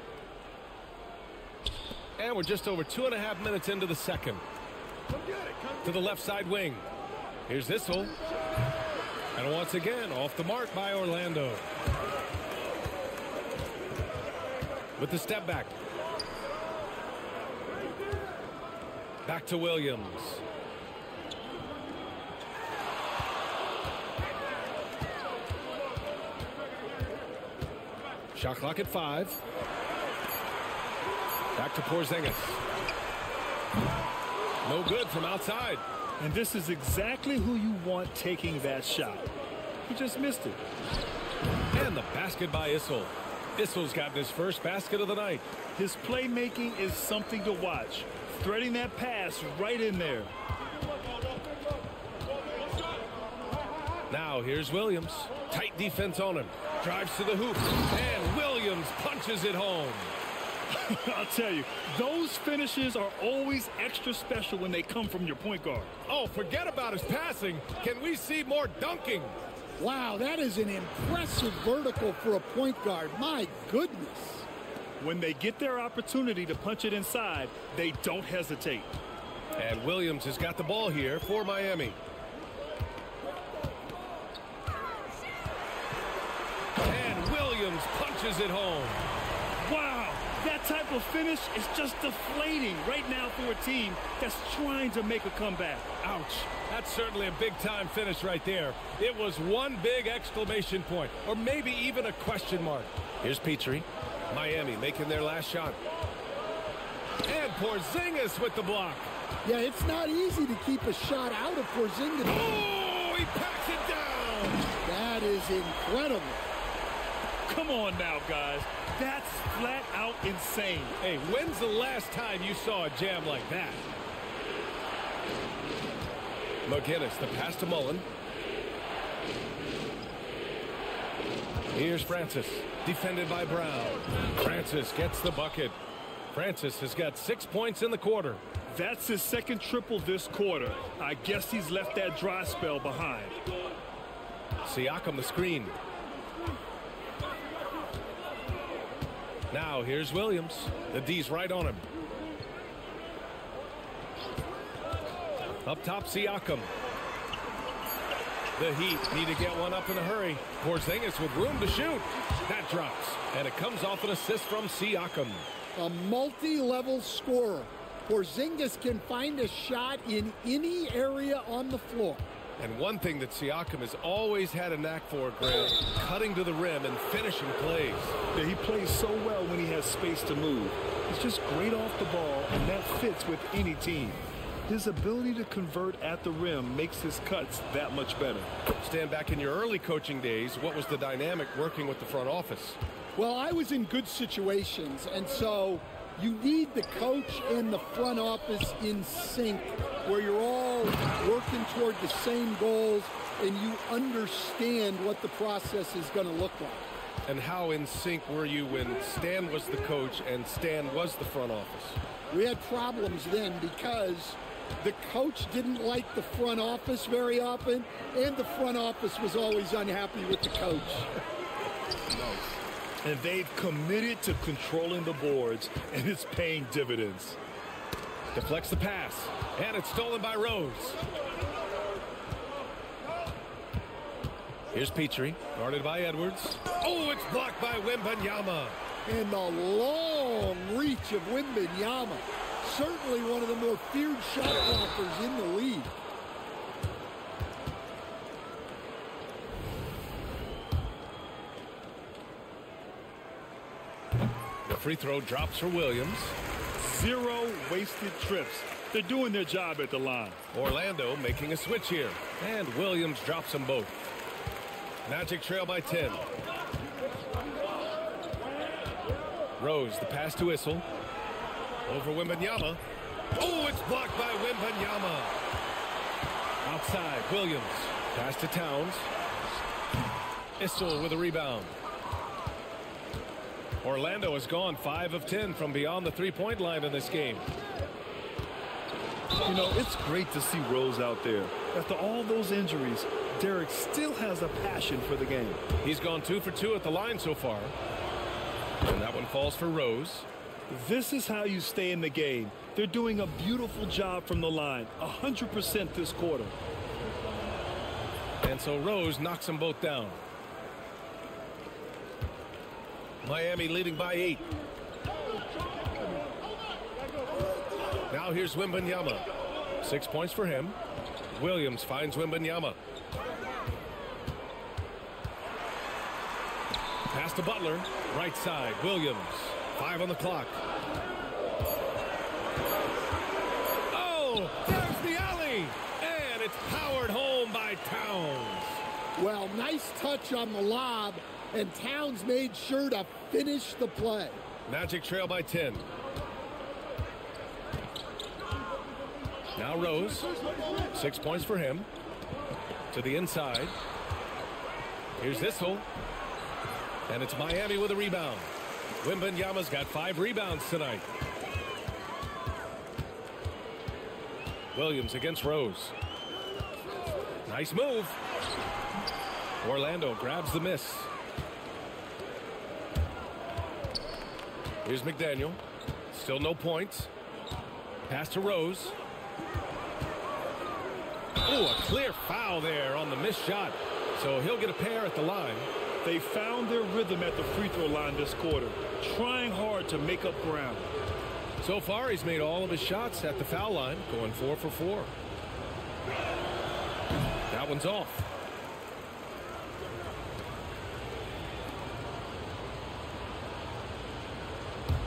We're just over two and a half minutes into the second. To the left side wing. Here's Issel. And once again, off the mark by Orlando. With the step back. Back to Williams. Shot clock at five. Back to Porzingis. No good from outside. And this is exactly who you want taking that shot. He just missed it. And the basket by Issel. Issel's gotten his first basket of the night. His playmaking is something to watch. Threading that pass right in there. Now here's Williams. Tight defense on him. Drives to the hoop. And Williams punches it home. I'll tell you, those finishes are always extra special when they come from your point guard. Oh, forget about his passing. Can we see more dunking? Wow, that is an impressive vertical for a point guard. My goodness. When they get their opportunity to punch it inside, they don't hesitate. And Williams has got the ball here for Miami. And Williams punches it home. Wow, that type of finish is just deflating right now for a team that's trying to make a comeback. Ouch. That's certainly a big-time finish right there. It was one big exclamation point, or maybe even a question mark. Here's Petrie. Miami making their last shot. And Porzingis with the block. Yeah, it's not easy to keep a shot out of Porzingis. Oh, he packs it down. That is incredible. Come on now, guys. That's flat out insane. Hey, when's the last time you saw a jam like that? McGinnis, the pass to Mullin. Here's Francis, defended by Brown. Francis gets the bucket. Francis has got six points in the quarter. That's his second triple this quarter. I guess he's left that dry spell behind. Siakam the screen. Now here's Williams. The D's right on him. Up top, Siakam. The Heat need to get one up in a hurry. Porzingis with room to shoot. That drops. And it comes off an assist from Siakam. A multi-level scorer. Porzingis can find a shot in any area on the floor. And one thing that Siakam has always had a knack for, Grant, cutting to the rim and finishing plays. Yeah, he plays so well when he has space to move. He's just great off the ball, and that fits with any team. His ability to convert at the rim makes his cuts that much better. Stan back in your early coaching days, what was the dynamic working with the front office? Well, I was in good situations, and so you need the coach and the front office in sync where you're all working toward the same goals and you understand what the process is going to look like. And how in sync were you when Stan was the coach and Stan was the front office? We had problems then because the coach didn't like the front office very often, and the front office was always unhappy with the coach. And they've committed to controlling the boards, and it's paying dividends. Deflects the pass, and it's stolen by Rose. Here's Petrie, guarded by Edwards. Oh, it's blocked by Wembanyama. And the long reach of Wembanyama. Certainly one of the more feared shot blockers in the league. Free throw drops for Williams. Zero wasted trips. They're doing their job at the line. Orlando making a switch here. And Williams drops them both. Magic trail by 10. Rose, the pass to Issel. Over Wembanyama. Oh, it's blocked by Wembanyama. Outside, Williams. Pass to Towns. Issel with a rebound. Orlando has gone 5 of 10 from beyond the three-point line in this game. You know, it's great to see Rose out there. After all those injuries, Derrick still has a passion for the game. He's gone two for two at the line so far. And that one falls for Rose. This is how you stay in the game. They're doing a beautiful job from the line. 100% this quarter. And so Rose knocks them both down. Miami leading by eight. Now here's Wembanyama. Six points for him. Williams finds Wembanyama. Pass to Butler. Right side. Williams. Five on the clock. Oh, there's the alley. And it's powered home by Towns. Well, nice touch on the lob, and Towns made sure to finish the play. Magic trail by 10. Now Rose. Six points for him. To the inside. Here's this Issel. And it's Miami with a rebound. Wembanyama's got five rebounds tonight. Williams against Rose. Nice move. Orlando grabs the miss. Here's McDaniel. Still no points. Pass to Rose. Oh, a clear foul there on the missed shot. So he'll get a pair at the line. They found their rhythm at the free throw line this quarter, trying hard to make up ground. So far, he's made all of his shots at the foul line, going four for four. That one's off.